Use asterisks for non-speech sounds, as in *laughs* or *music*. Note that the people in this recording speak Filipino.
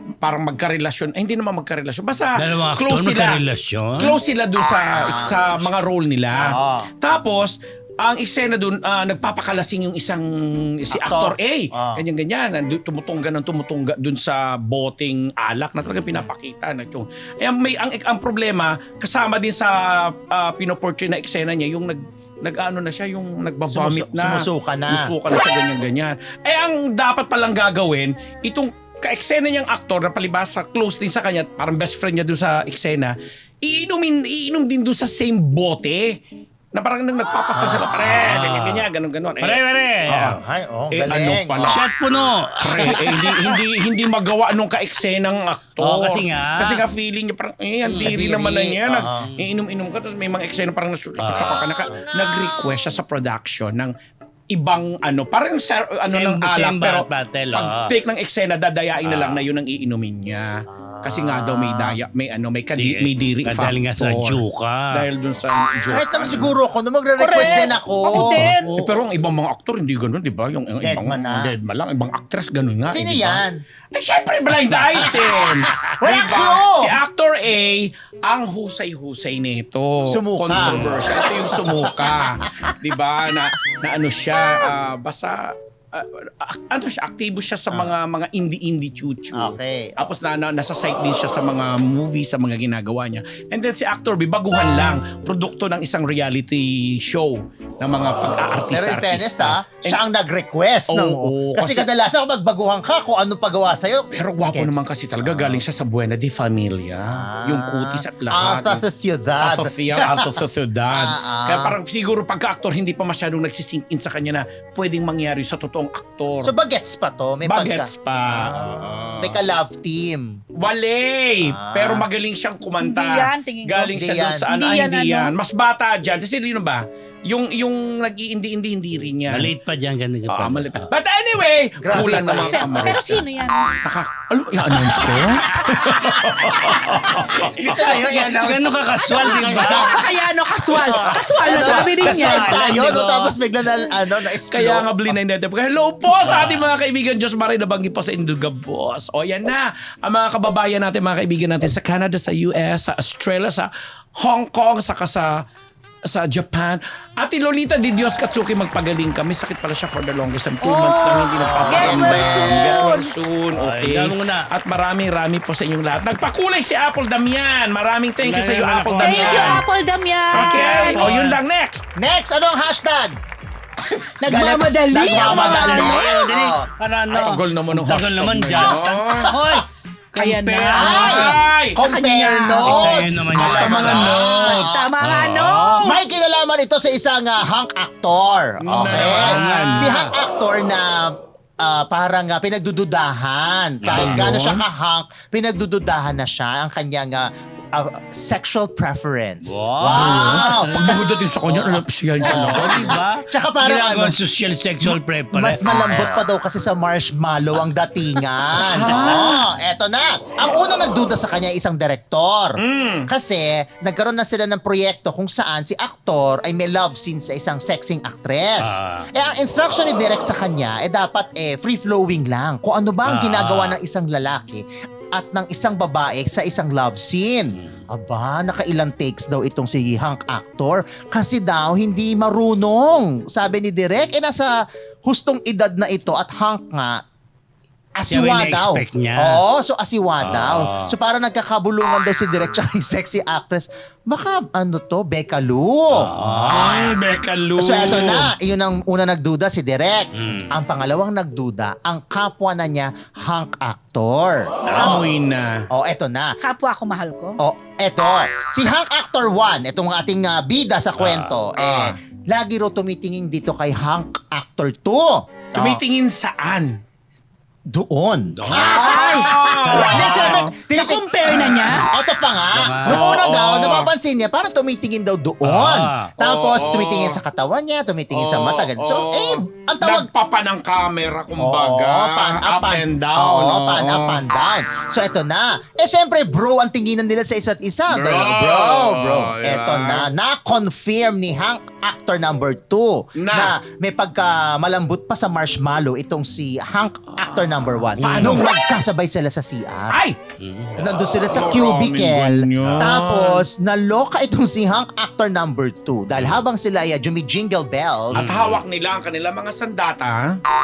parang magkarelasyon. Eh, hindi naman magkarelasyon. Basta Dalawang aktor close sila. magkarelasyon? Close sila doon sa sa mga role nila. Ah. Tapos ang eksena doon nagpapakalasing yung isang si Actor. actor A. Ah. Ganyan ganyan, tumutungga ng tumutungga doon sa boteng alak na talagang pinapakita na yung. Eh may ang, ang problema kasama din sa uh, pinoportray na eksena niya yung nag nag-ano na siya yung nagbavomit Sumusu- na. sumusuka na. Sumusuka na siya ganyan ganyan. Eh ang dapat palang gagawin itong ka-eksena niyang aktor na palibasa close din sa kanya, parang best friend niya doon sa eksena, iinumin, iinom din doon sa same bote. Na parang nang nagpapasa sila, pare, ganyan, ganyan, ganun, ganun. Eh, Pare, pare. Oo. Ay, oh, Eh, galing. ano pala? Shot puno. Pre, eh, hindi, hindi, hindi magawa nung ka-eksenang aktor. Oo, kasi nga. Kasi nga feeling niya parang, eh, ang diri naman na niya. Nag, iinom-inom ka, tapos may mga eksena parang nasusukat ka naka, nag-request siya sa production ng ibang ano, parang sa, ano Same- ng alak, pero battle, pag oo. take ng eksena, dadayain na lang na yun ang iinumin niya. Kasi nga daw may daya, may ano, may, kadi, Di- may diri dahil nga sa factor. juka. Dahil dun sa juka. Kahit naman siguro ako, no, magre-request Correct. din ako. Ako din. Eh, pero ang ibang mga aktor, hindi ganun, di ba? Yung, yung Dead ibang, man na. Dead man lang. Ibang actress, ganun nga. Sino eh, di ba? yan? Eh, syempre, blind item. *laughs* Wala Diba? clue. Si actor A, ang husay-husay nito. Sumuka. Controversial. Ito yung sumuka. *laughs* di ba? Na, na ano siya, ah, basta, ah, ak- ano siya, aktibo siya sa mga mga indie-indie chuchu. Ah. Okay. Tapos na, na, nasa site din siya sa mga movies, sa mga ginagawa niya. And then si actor B, baguhan lang. Produkto ng isang reality show ng mga Pero pag-aartista. in fairness ha, siya ang nag-request. Oo, ng, oo, kasi, kasi- kadalasan kung magbaguhan ka, kung ano pagawa sa'yo. Pero gwapo Gets. naman kasi talaga. Galing siya sa Buena de Familia. yung kutis at lahat. Alta Sociedad. Alto Fiel, Alto Sociedad. Ah, ah. Kaya parang siguro pagka-actor, hindi pa masyadong nagsisink in sa kanya na pwedeng mangyari sa totoong aktor. So bagets pa to? May Bagets pagka- pa. Ah, oo. may ka-love team. Wale! Ah. Pero magaling siyang kumanta. Hindi yan, tingin ko. Galing Hindi siya doon yan. sa ano. Hindi ah, yan, hindi ano? yan. Mas bata dyan. Kasi yun ba? Yung, yung nag-i-hindi-hindi hindi rin yan. Maliit pa dyan, ganun ka pa. Ah, maliit. But anyway, Grabe kulang na mga kamarites. Pero sino yan? Naka, alam, i-announce ko? *laughs* Isa na yun, yan. Ganun ka kaswal, di ba? Kaya ano, kaswal. Kaswal na sabi din Kasi niya. tayo, Di no, ba? tapos bigla na, ano, na Kaya nga blinay natin. Hello po sa ating mga kaibigan. Diyos Maray, nabanggit po sa Induga Boss. O yan na. Ang mga kababayan natin, mga kaibigan natin sa Canada, sa US, sa Australia, sa Hong Kong, saka sa sa Japan. Ate Lolita Di Dios Katsuki, magpagaling kami. Sakit pala siya for the longest time. Two months lang hindi nagpaparamdam. Get well soon. Get well soon. Okay. Ay, mo na. At maraming rami po sa inyong lahat. Nagpakulay si Apple Damian. Maraming thank you sa iyo, Apple. Damian. Thank you, Apple Damian. Okay. O, yun lang. Next. Next, ano ang hashtag? *laughs* Nagmamadali ang mga Nagmamadali. ano. Para ano? Ay, tagal naman ng Tagal hashtag naman, na yun. Hoy! Kaya na. compare. Ay! Compare Kanya. notes. Sa'yo naman yan. Basta mga notes. Tama nga, Oo. no? May kinalaman ito sa isang ah, hunk actor. Okay? Naman. Si hunk actor na ah, parang ah, pinagdududahan. Kahit gaano siya ka-hunk, pinagdududahan na siya ang kanyang ah, ah, sexual preference. Wow. Pag din sa kanya, alam siya yun. Oo, di ba? Tsaka parang Ginagawa ano, social sexual preference. Mas malambot pa daw kasi sa marshmallow ang datingan. *laughs* Oo, eto na. Ang unang nagduda sa kanya ay isang direktor. Kasi nagkaroon na sila ng proyekto kung saan si aktor ay may love scene sa isang sexing actress. Ah. Eh ang instruction ni direct sa kanya eh dapat eh free-flowing lang. Kung ano ba ang Ah. ginagawa ng isang lalaki at ng isang babae sa isang love scene. Aba, nakailang takes daw itong si hunk actor kasi daw hindi marunong. Sabi ni Direk, eh nasa hustong edad na ito at hunk nga, Asiwa daw. niya. Oo, so asiwa Ah. daw. So para nagkakabulungan daw si Direk tsaka yung sexy actress. Baka ano to, Becca Lu. Ay, Becca Lu. So eto na, yun ang una nagduda si Direk. Mm. Ang pangalawang nagduda, ang kapwa na niya, hunk actor. Amoy na. O eto na. Kapwa ako mahal ko. O eto, si hunk actor 1, itong ating ah, bida sa kwento, Ah. eh, lagi raw tumitingin dito kay hunk actor 2. Tumitingin saan? Doon. Doon. Ay! Hindi, syempre, Na-compare na niya? Ito pa nga. Noong una daw, napapansin niya, parang tumitingin daw doon. Ah. Tapos, Oo. tumitingin sa katawan niya, tumitingin sa mata. ganun. So, Oo. eh, ang tawag... Nagpapa ng camera, kumbaga. Oo, pan up, and down. Oo, pan up, pan down. So, eto na. Eh, syempre, bro, ang tinginan nila sa isa't isa. Bro. Bro, bro. Yeah. Eto na. Na-confirm ni Hank actor number 2 Na? na, may pagka malambot pa sa marshmallow itong si Hank actor number 1. Paano? Nung magkasabay sila sa CR. Ay! Nandun sila sa cubicle. Tapos, naloka itong si Hank actor number 2. Dahil habang sila ay jingle bells, At hawak nila ang kanila mga sandata.